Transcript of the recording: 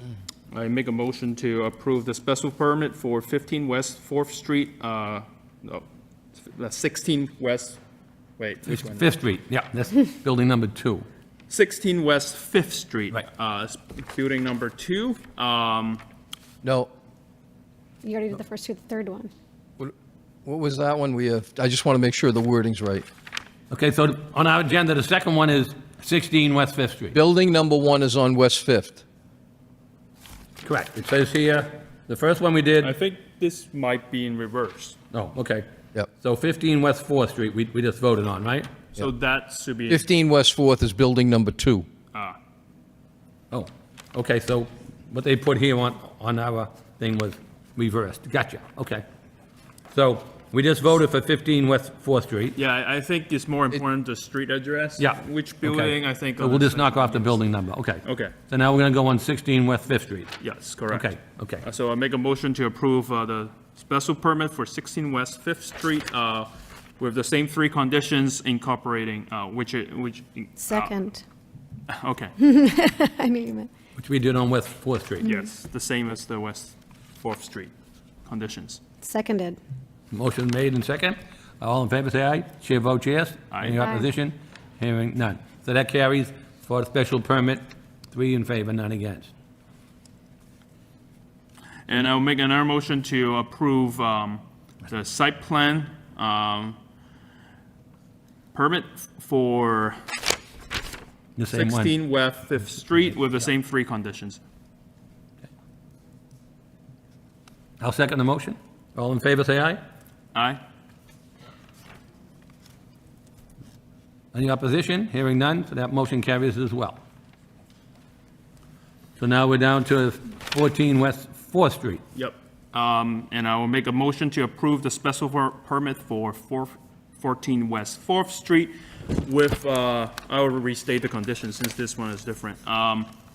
I make a motion to approve the special permit for 15 West Fourth Street, uh, no, that's 16 West, wait, which one? Fifth Street, yeah, that's building number two. 16 West Fifth Street. Right. Uh, it's building number two. Um, No, You already did the first two, the third one. what what was that one we have? I just want to make sure the wording's right. Okay, so on our agenda, the second one is 16 West Fifth Street. Building number one is on West Fifth. Correct. It says here, the first one we did, I think this might be in reverse. oh, okay. Yep. So 15 West Fourth Street, we, we just voted on, right? So that should be. 15 West Fourth is building number two. Oh, okay, so what they put here on, on our thing was reversed. Gotcha, okay. So we just voted for 15 West Fourth Street. Yeah, I- I think it's more important the street address. Yeah. Which okay. building, I think. So We'll just knock off the building number, okay. Okay. So now we're gonna go on 16 West Fifth Street. Yes, correct. Okay, okay. Uh, So I make a motion to approve uh, the special permit for 16 West Fifth Street uh, with the same three conditions incorporating, uh, which, it- which. uh, Second. Okay, I knew you meant. Which we did on West Fourth Street. yes, the same as the West Fourth Street conditions. Seconded. Motion made and second. All in favor, say aye. Chair votes yes. Aye. Any Aye. opposition? Hearing none. So that carries for the special permit, three in favor, none against. And I'll make another motion to approve um, the site plan um, permit for The same one. 16 West Fifth Street with the same three conditions. I'll second the motion. All in favor, say aye. Aye? Any opposition? Hearing none, so that motion carries as well. So now we're down to 14 West Fourth Street. Yep. Um, and I will make a motion to approve the special per- permit for four- 14 West Fourth Street with, uh, I will restate the conditions since this one is different. Um,